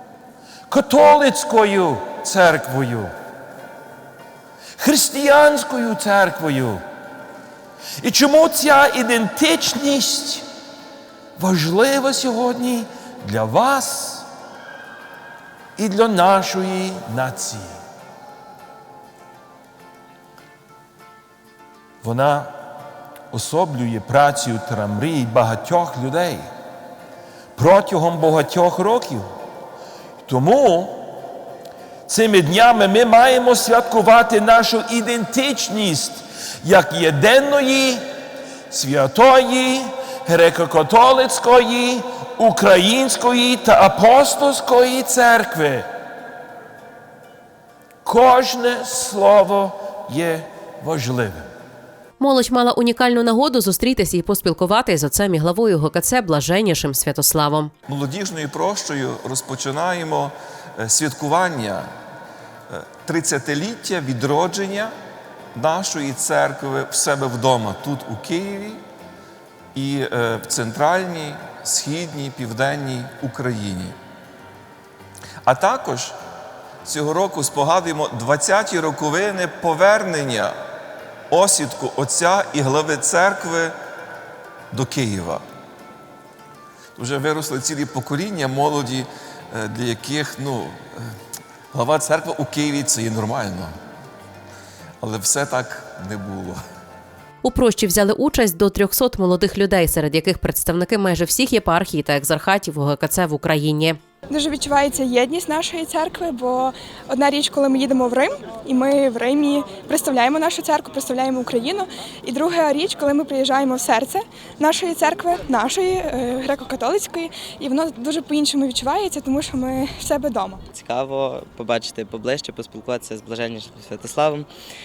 католицькою церквою, християнською церквою? І чому ця ідентичність важлива сьогодні для вас і для нашої нації? Вона особлює працю та мрій багатьох людей протягом багатьох років. Тому цими днями ми маємо святкувати нашу ідентичність як єдиної, святої, греко-католицької, української та апостольської церкви. Кожне слово є важливим. Молодь мала унікальну нагоду зустрітися і поспілкуватися з отцем і главою ГКЦ Блаженнішим Святославом. Молодіжною прощою розпочинаємо святкування е, 30-ліття відродження нашої церкви в себе вдома, тут у Києві і е, в центральній, східній, південній Україні. А також цього року спогадуємо 20-ті роковини повернення осідку Отця і глави церкви до Києва. Вже виросли цілі покоління молоді, е, для яких ну, е, глава церкви у Києві це є нормально. Але все так не було. У прощі взяли участь до 300 молодих людей, серед яких представники майже всіх єпархій та екзархатів у ГКЦ в Україні. Дуже відчувається єдність нашої церкви, бо одна річ, коли ми їдемо в Рим, і ми в Римі представляємо нашу церкву, представляємо Україну. І друга річ, коли ми приїжджаємо в серце нашої церкви, нашої е, греко-католицької, і воно дуже по-іншому відчувається, тому що ми в себе вдома. Цікаво побачити поближче, поспілкуватися з блаженнішим Святославом,